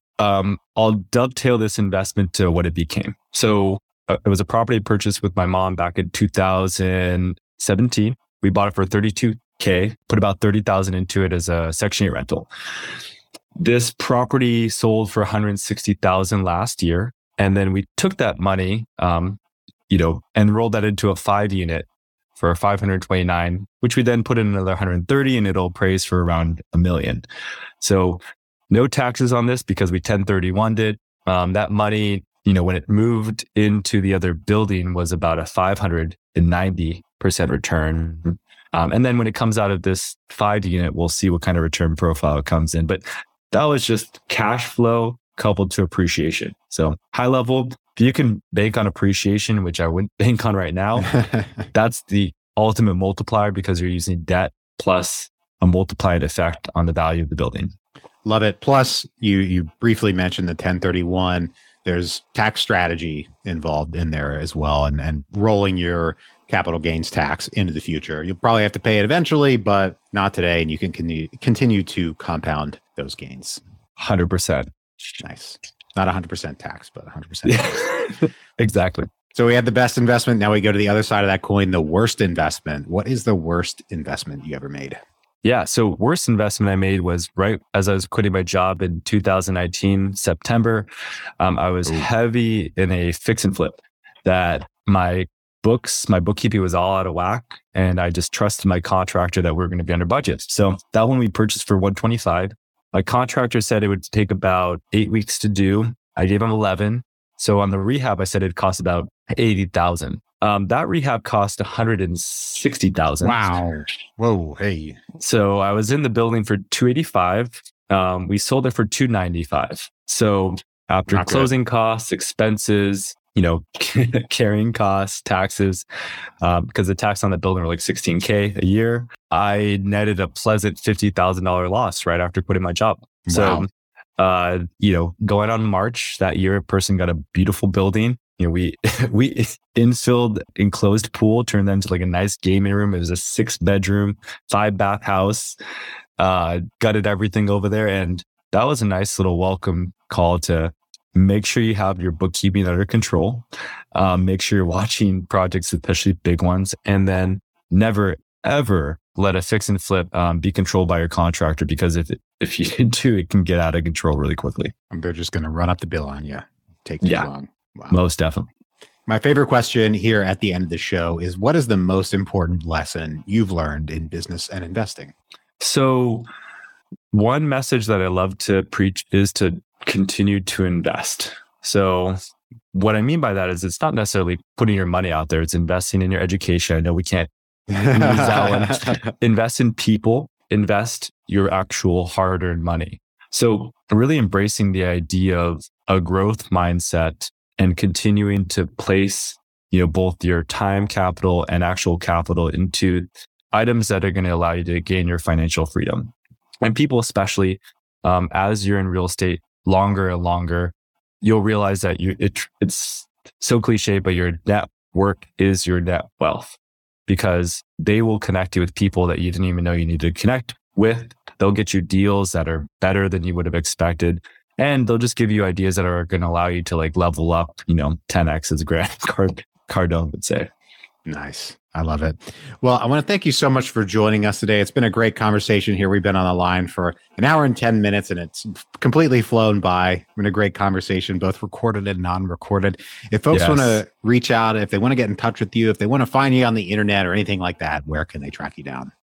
um, I'll dovetail this investment to what it became. So uh, it was a property purchase with my mom back in 2017. We bought it for 32K, put about 30,000 into it as a Section 8 rental. This property sold for 160,000 last year. And then we took that money, um, you know, and rolled that into a five unit for 529, which we then put in another 130 and it'll appraise for around a million. So no taxes on this because we 1031 did. Um, that money, you know, when it moved into the other building was about a 590% return. Um, and then when it comes out of this five unit, we'll see what kind of return profile it comes in. But that was just cash flow coupled to appreciation. So high level, if you can bank on appreciation, which I wouldn't bank on right now, that's the ultimate multiplier because you're using debt plus a multiplied effect on the value of the building. Love it. Plus, you you briefly mentioned the 1031. There's tax strategy involved in there as well, and and rolling your capital gains tax into the future. You'll probably have to pay it eventually, but not today, and you can continue continue to compound those gains. Hundred percent. Nice. Not 100% tax, but 100%. exactly. So we had the best investment. Now we go to the other side of that coin, the worst investment. What is the worst investment you ever made? Yeah. So worst investment I made was right as I was quitting my job in 2019 September. Um, I was Ooh. heavy in a fix and flip that my books, my bookkeeping was all out of whack, and I just trusted my contractor that we are going to be under budget. So that one we purchased for 125. My contractor said it would take about eight weeks to do. I gave him 11. So on the rehab, I said it cost about 80,000. Um, that rehab cost 160,000. Wow. Whoa. Hey. So I was in the building for 285. Um, we sold it for 295. So after Not closing good. costs, expenses, you know, carrying costs, taxes, um, because the tax on the building were like 16K a year. I netted a pleasant $50,000 loss right after quitting my job. Wow. So, uh, you know, going on March that year, a person got a beautiful building. You know, we, we infilled enclosed pool, turned that into like a nice gaming room. It was a six bedroom, five bath house, uh, gutted everything over there. And that was a nice little welcome call to make sure you have your bookkeeping under control. Um, make sure you're watching projects, especially big ones, and then never ever let a fix and flip um, be controlled by your contractor because if if you do, it can get out of control really quickly. They're just going to run up the bill on you. Take too yeah, long. Wow. Most definitely. My favorite question here at the end of the show is what is the most important lesson you've learned in business and investing? So, one message that I love to preach is to continue to invest. So, what I mean by that is it's not necessarily putting your money out there, it's investing in your education. I know we can't use that one. invest in people, invest your actual hard earned money. So, really embracing the idea of a growth mindset and continuing to place you know both your time capital and actual capital into items that are going to allow you to gain your financial freedom and people especially um, as you're in real estate longer and longer, you'll realize that you it, it's so cliche, but your network is your net wealth because they will connect you with people that you didn't even know you needed to connect with. They'll get you deals that are better than you would have expected. And they'll just give you ideas that are going to allow you to like level up, you know, 10x as Grant Cardone would say. Nice. I love it. Well, I want to thank you so much for joining us today. It's been a great conversation here. We've been on the line for an hour and 10 minutes and it's completely flown by. It's been a great conversation, both recorded and non recorded. If folks yes. want to reach out, if they want to get in touch with you, if they want to find you on the internet or anything like that, where can they track you down?